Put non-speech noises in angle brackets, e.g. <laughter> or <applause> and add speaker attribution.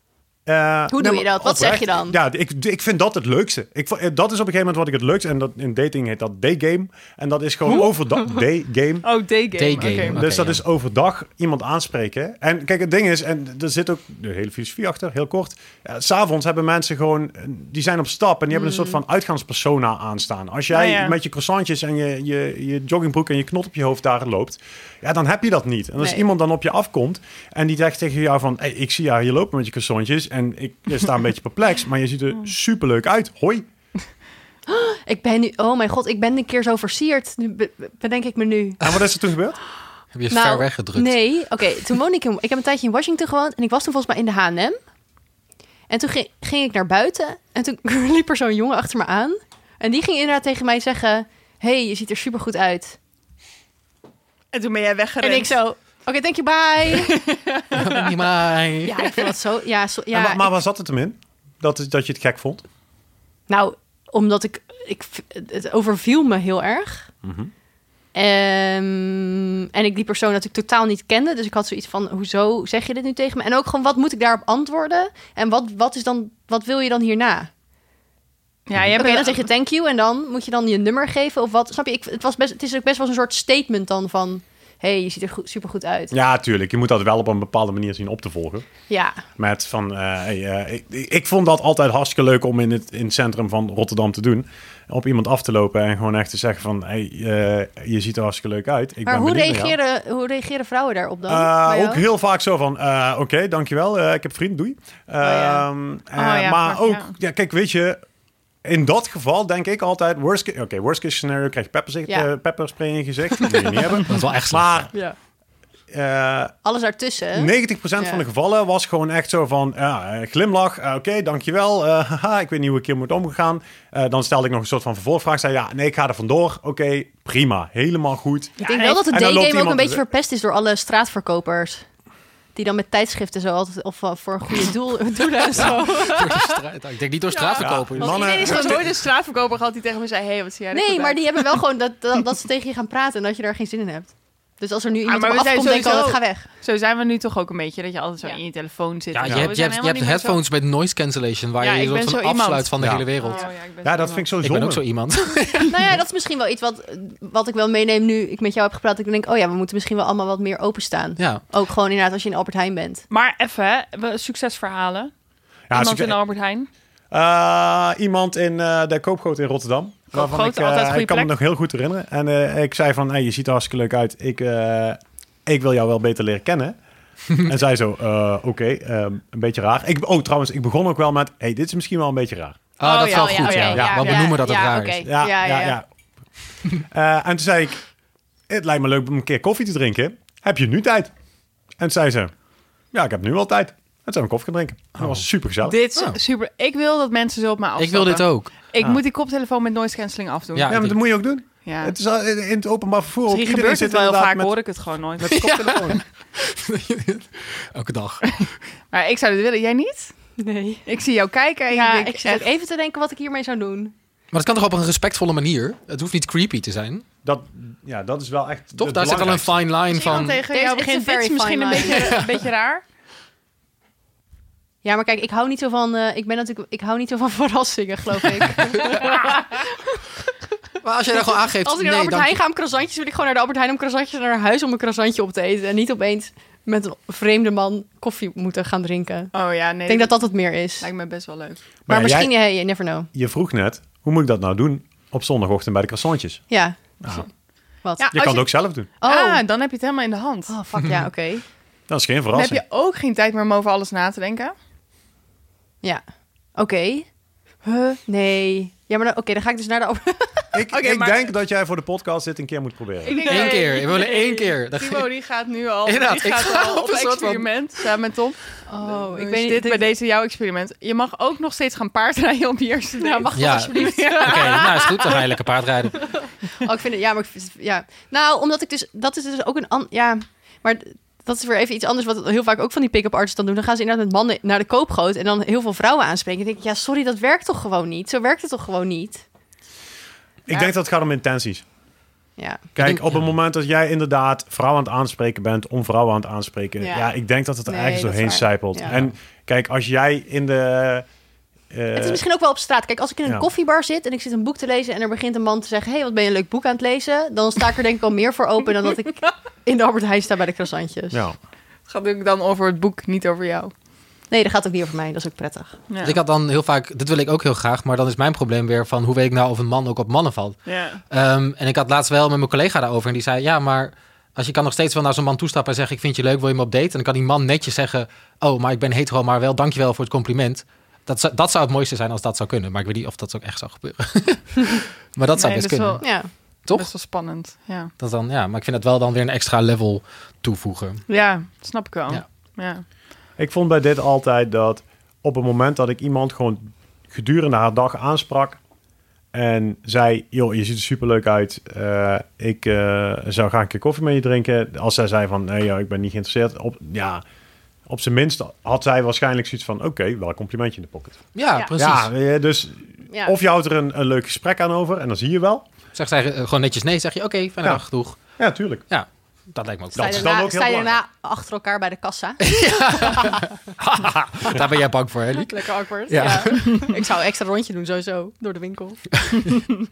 Speaker 1: Eh,
Speaker 2: Hoe doe je dat? Wat zeg je dan?
Speaker 1: Ja, ik, ik vind dat het leukste. Ik, eh, dat is op een gegeven moment wat ik het leukste... En dat, in dating heet dat day-game. En dat is gewoon overdag... <laughs> Day-game.
Speaker 3: Oh, day-game. Oké.
Speaker 4: Oké,
Speaker 1: dus dat
Speaker 4: ja.
Speaker 1: is overdag iemand aanspreken. En kijk, het ding is... En er zit ook de hele filosofie achter, heel kort. S'avonds hebben mensen gewoon... eh, Die zijn op stap en die hebben een soort van uitgaanspersona aanstaan. Als jij
Speaker 3: ja.
Speaker 1: met je croissantjes en je, je, je joggingbroek en je knot op je hoofd daar loopt... Ja, dan heb je dat niet. En als
Speaker 2: Nee.
Speaker 1: iemand dan op je afkomt en die zegt tegen jou van... Hey, ik zie jou hier lopen met je croissantjes en ik sta een beetje perplex... maar je ziet er superleuk uit. Hoi. <gasps>
Speaker 2: Ik ben nu... Oh mijn god, ik ben een keer zo versierd. Nu be- be- bedenk ik me nu.
Speaker 1: En wat is er toen gebeurd?
Speaker 4: Heb je
Speaker 2: Nou,
Speaker 4: ver weggedrukt?
Speaker 2: Nee, oké. toen woonde ik... In, ik heb een tijdje in Washington gewoond. En ik was toen volgens mij in de H&M. En toen ging, ging ik naar buiten. En toen <laughs> liep er zo'n jongen achter me aan. En die ging inderdaad tegen mij zeggen... hey, je ziet er supergoed uit.
Speaker 3: En toen ben jij weggerend.
Speaker 2: En ik zo... Oké, thank you, bye. <laughs>
Speaker 4: Niet maar.
Speaker 2: ja, ik vond dat zo... Ja, zo, ja
Speaker 1: maar
Speaker 2: ik-
Speaker 1: waar zat het hem in? Dat, dat je het gek vond?
Speaker 2: Nou, omdat ik, ik... Het overviel me heel erg.
Speaker 1: Mhm.
Speaker 2: Ehm, en ik die persoon natuurlijk totaal niet kende. Dus ik had zoiets van, hoezo zeg je dit nu tegen me? En ook gewoon, wat moet ik daarop antwoorden? En wat, wat, is dan, wat wil je dan hierna?
Speaker 3: Ja,
Speaker 2: Oké,
Speaker 3: bent
Speaker 2: dan zeg je thank you en dan moet je dan je nummer geven of wat? Snap je? Ik, het, was best, het is ook best wel een soort statement dan van... hey, je ziet er goed, supergoed uit.
Speaker 1: Ja, tuurlijk. Je moet dat wel op een bepaalde manier zien op te volgen.
Speaker 2: Ja,
Speaker 1: Met van, eh, hey, eh, ik, ik vond dat altijd hartstikke leuk om in het, in het centrum van Rotterdam te doen. Op iemand af te lopen en gewoon echt te zeggen van, hey, eh, je ziet er hartstikke leuk uit. Ik
Speaker 2: maar
Speaker 1: ben
Speaker 2: hoe reageren, hoe reageren vrouwen daarop dan?
Speaker 1: Ook heel vaak zo van, oké, dankjewel, eh, ik heb vriend, doei.
Speaker 2: ja.
Speaker 1: Ehm, eh,
Speaker 3: Oh ja,
Speaker 1: maar
Speaker 3: maar-
Speaker 1: ook,
Speaker 3: ja.
Speaker 1: ja. kijk, weet je, in dat geval denk ik altijd, worst case, oké, worst case scenario, krijg je pepper,
Speaker 2: Ja.
Speaker 1: eh, pepperspray in je gezicht. Dat moet je niet hebben. <laughs>
Speaker 4: Dat is wel echt slecht.
Speaker 1: Maar
Speaker 3: Ja.
Speaker 1: eh,
Speaker 2: Alles daartussen.
Speaker 1: 90% van de gevallen was gewoon echt zo van, ja, eh, glimlach, oké, dankjewel, eh, <laughs> haha, ik weet niet hoe ik hier moet omgaan. Eh, dan stelde ik nog een soort van vervolgvraag, zei ja, nee, ik ga er vandoor. Oké, prima, helemaal goed.
Speaker 2: Ik denk
Speaker 3: Ja,
Speaker 2: wel dat de day-game ook een beetje verpest is door alle straatverkopers. Die dan met tijdschriften zo altijd, of uh, voor een goede doel, <laughs> doelen en zo.
Speaker 4: Straat. Ik denk niet door straatverkoper.
Speaker 1: Ja. Mannen-
Speaker 3: iedereen is gewoon nooit een <laughs> straatverkoper gehad die tegen me zei... hey, wat zie jij
Speaker 2: Nee, maar
Speaker 3: uit?
Speaker 2: die hebben wel gewoon dat, dat, dat ze tegen je gaan praten en dat je daar geen zin in hebt. Dus als er nu iemand
Speaker 3: maar
Speaker 2: op
Speaker 3: we zijn
Speaker 2: afkomt, denk ik altijd, ga
Speaker 3: sowieso-
Speaker 2: weg.
Speaker 3: Zo zijn we nu toch ook een beetje, dat je altijd zo
Speaker 2: Ja.
Speaker 3: in je telefoon zit.
Speaker 4: Ja, je hebt, je hebt, je hebt headphones met noise cancellation, waar
Speaker 3: Ja,
Speaker 4: je je
Speaker 3: ik
Speaker 4: soort
Speaker 3: ben
Speaker 4: van
Speaker 3: zo iemand.
Speaker 4: afsluit van de
Speaker 1: Ja.
Speaker 4: hele wereld.
Speaker 3: Oh, ja,
Speaker 1: dat vind ik
Speaker 3: iemand.
Speaker 1: zo
Speaker 4: Ik ben ook
Speaker 1: zonde.
Speaker 4: zo iemand. <laughs>
Speaker 2: nou ja, dat is misschien wel iets wat, wat ik wel meeneem nu ik met jou heb gepraat. Ik denk, oh ja, we moeten misschien wel allemaal wat meer openstaan.
Speaker 4: Ja.
Speaker 2: Ook gewoon inderdaad als je in Albert Heijn bent.
Speaker 3: Maar even, succesverhalen.
Speaker 1: Ja,
Speaker 3: Iemand
Speaker 1: succes-
Speaker 3: in Albert Heijn.
Speaker 1: Eh, iemand in eh, de Koopgoot in Rotterdam. Waarvan
Speaker 3: groot,
Speaker 1: ik, eh,
Speaker 3: altijd goede
Speaker 1: ik kan me nog heel goed herinneren. En eh, ik zei van, hey, je ziet er hartstikke leuk uit. Ik, eh, ik wil jou wel beter leren kennen. <laughs> en zij zo, eh, oké, een beetje raar. Ik, oh, trouwens, ik begon ook wel met, hey, dit is misschien wel een beetje raar.
Speaker 4: Ah,
Speaker 3: Oh,
Speaker 4: dat is
Speaker 3: ja,
Speaker 4: wel
Speaker 3: ja,
Speaker 4: goed,
Speaker 3: oh,
Speaker 4: ja.
Speaker 3: ja, ja,
Speaker 4: Want
Speaker 3: ja,
Speaker 4: benoemen dat het
Speaker 2: ja,
Speaker 4: raar is.
Speaker 1: Ja,
Speaker 3: Ja,
Speaker 1: ja,
Speaker 3: ja,
Speaker 1: ja. Eh, en toen zei ik, het lijkt me leuk om een keer koffie te drinken. Heb je nu tijd? En zei ze, ja, ik heb nu wel tijd. En toen zijn we koffie gaan drinken. En dat was super gezellig.
Speaker 3: Dit is
Speaker 4: Oh.
Speaker 3: super. Ik wil dat mensen zo op mij
Speaker 4: Ik
Speaker 3: afstappen.
Speaker 4: wil dit ook.
Speaker 3: Ik
Speaker 1: Ah.
Speaker 3: moet die koptelefoon met noise cancelling afdoen.
Speaker 4: Ja.
Speaker 1: Ja, maar dat moet je ook doen.
Speaker 3: Ja.
Speaker 1: Het is al in het openbaar vervoer.
Speaker 3: Misschien
Speaker 1: Iedereen
Speaker 3: gebeurt het wel heel vaak,
Speaker 1: met,
Speaker 3: hoor ik het gewoon nooit.
Speaker 1: met koptelefoon. <laughs>
Speaker 4: Elke dag. <laughs>
Speaker 3: Maar ik zou dit willen. Jij niet?
Speaker 2: Nee.
Speaker 3: Ik zie jou kijken en
Speaker 2: Ja,
Speaker 3: ik denk
Speaker 2: ik zit
Speaker 3: echt-
Speaker 2: even te denken wat ik hiermee zou doen.
Speaker 4: Maar dat kan toch op een respectvolle manier? Het hoeft niet creepy te zijn.
Speaker 1: Dat, ja, dat is wel echt
Speaker 4: Toch? Daar zit al een fine line van...
Speaker 3: tegen jou
Speaker 2: is
Speaker 3: begint, misschien een beetje, een beetje raar.
Speaker 2: Ja, maar kijk, ik hou niet zo van. eh, ik ben natuurlijk. Ik hou niet zo van <laughs> verrassingen, geloof ik. <laughs>
Speaker 4: Maar als jij daar gewoon aangeeft...
Speaker 2: Als ik naar de
Speaker 4: nee,
Speaker 2: Albert Heijn ga om croissantjes, wil ik gewoon naar de Albert Heijn om croissantjes naar huis om een croissantje op te eten. En niet opeens met een vreemde man koffie moeten gaan drinken.
Speaker 3: Oh ja, nee.
Speaker 2: Ik denk dat dat het meer is.
Speaker 3: lijkt me best wel leuk.
Speaker 2: Maar,
Speaker 1: Maar ja,
Speaker 2: misschien,
Speaker 1: jij-
Speaker 2: hey, you never know.
Speaker 1: Je vroeg net, hoe moet ik dat nou doen op zondagochtend bij de croissantjes?
Speaker 2: Ja.
Speaker 1: Nou,
Speaker 2: Wat?
Speaker 3: Ja,
Speaker 1: je kan het ook zelf doen.
Speaker 2: Oh.
Speaker 3: Ah, dan heb je het helemaal in de hand.
Speaker 2: oh, fuck ja, <laughs> oké.
Speaker 1: Dat is geen
Speaker 3: Dan heb
Speaker 1: verrassing.
Speaker 3: je ook geen tijd meer om over alles na te denken.
Speaker 2: Ja. Oké. Huh? Nee. Ja, maar dan- oké, dan ga ik dus naar de <laughs>
Speaker 1: Ik,
Speaker 3: Oké,
Speaker 1: ik
Speaker 3: maar-
Speaker 1: denk dat jij voor de podcast dit een keer moet proberen.
Speaker 3: Ik denk
Speaker 4: Eén keer. We willen één keer.
Speaker 3: Timo die gaat nu al,
Speaker 4: Inderdaad,
Speaker 3: die
Speaker 4: ik
Speaker 3: gaat
Speaker 4: ga
Speaker 3: al
Speaker 4: op
Speaker 3: op
Speaker 4: een soort van-
Speaker 3: experiment samen met Tom.
Speaker 2: Oh, ik
Speaker 3: Dus
Speaker 2: weet
Speaker 3: dit
Speaker 2: niet.
Speaker 3: bij deze jouw experiment. Je mag ook nog steeds gaan paardrijden op je eerste date.
Speaker 2: Ja, alsjeblieft.
Speaker 4: Oké, <laughs> nou is goed. Dan ga je lekker paardrijden.
Speaker 2: Oh, ik vind het, ja, maar ik vind het- ja. Nou, omdat ik dus, dat is dus ook een, an, ja, maar dat is weer even iets anders wat heel vaak ook van die pick-up artists dan doen. Dan gaan ze inderdaad met mannen naar de koopgoot en dan heel veel vrouwen aanspreken. Dan denk ik, ja, sorry, dat werkt toch gewoon niet? Zo werkt het toch gewoon niet?
Speaker 1: Ik denk dat het gaat om intenties.
Speaker 2: Ja,
Speaker 1: Kijk,
Speaker 4: denk-
Speaker 1: op het moment dat jij inderdaad vrouwen aan het aanspreken bent, om vrouwen aan het aanspreken,
Speaker 2: Ja.
Speaker 1: ja, ik denk dat het er
Speaker 2: Nee,
Speaker 1: ergens
Speaker 2: is
Speaker 1: doorheen sijpelt.
Speaker 2: Ja.
Speaker 1: En kijk, als jij in de... eh,
Speaker 2: het is misschien ook wel op straat. Kijk, als ik in een
Speaker 1: Ja.
Speaker 2: koffiebar zit en ik zit een boek te lezen en er begint een man te zeggen, hey, wat ben je een leuk boek aan het lezen? Dan sta ik er denk ik al meer voor open dan dat ik <laughs> in de Albert Heijn sta bij de croissantjes.
Speaker 1: ja.
Speaker 3: Het gaat natuurlijk dan over het boek, niet over jou.
Speaker 2: Nee, dat gaat ook niet over mij. Dat is ook prettig.
Speaker 3: Ja.
Speaker 4: Dus ik had dan heel vaak... Dit wil ik ook heel graag. Maar dan is mijn probleem weer van... Hoe weet ik nou of een man ook op mannen valt?
Speaker 3: ja.
Speaker 4: Ehm, en ik had laatst wel met mijn collega daarover. En die zei... Ja, maar... Als je kan nog steeds wel naar zo'n man toestappen en zeggen... Ik vind je leuk, wil je me op date? En dan kan die man netjes zeggen... Oh, maar ik ben hetero, maar wel dankjewel voor het compliment. Dat zou, dat zou het mooiste zijn als dat zou kunnen. Maar ik weet niet of dat ook echt zou gebeuren. <laughs> maar dat zou
Speaker 3: Nee,
Speaker 4: best
Speaker 3: dat is
Speaker 4: kunnen.
Speaker 3: wel-
Speaker 2: Ja.
Speaker 4: Toch?
Speaker 3: Best wel spannend. Ja.
Speaker 4: Dat dan, ja, maar ik vind het wel dan weer een extra level toevoegen.
Speaker 3: ja, snap ik wel.
Speaker 4: Ja.
Speaker 3: Ja.
Speaker 1: Ik vond bij dit altijd dat op het moment dat ik iemand gewoon gedurende haar dag aansprak en zei, joh, je ziet er superleuk uit, eh, ik eh, zou graag een keer koffie met je drinken. Als zij zei van, nee, joh, ik ben niet geïnteresseerd, op, ja, op zijn minst had zij waarschijnlijk zoiets van, oké, wel een complimentje in de pocket.
Speaker 4: Ja,
Speaker 2: Ja.
Speaker 4: precies.
Speaker 1: Ja, eh, dus
Speaker 2: ja.
Speaker 1: of je houdt er een, een leuk gesprek aan over en dan zie je wel.
Speaker 4: Zeg zij eh, gewoon netjes nee, zeg je oké, fijne
Speaker 1: Ja.
Speaker 4: dag, doeg.
Speaker 1: Ja, tuurlijk.
Speaker 4: Ja, dat lijkt me ook.
Speaker 1: dat
Speaker 2: je
Speaker 1: is dan
Speaker 2: daarna,
Speaker 1: ook heel
Speaker 2: sta je
Speaker 1: belangrijk.
Speaker 2: daarna achter elkaar bij de kassa. <laughs> <laughs>
Speaker 4: Daar ben jij bang voor, hè?
Speaker 2: Lekker awkward.
Speaker 4: Ja.
Speaker 2: Ja. ik zou een extra rondje doen, sowieso, door de winkel. <laughs>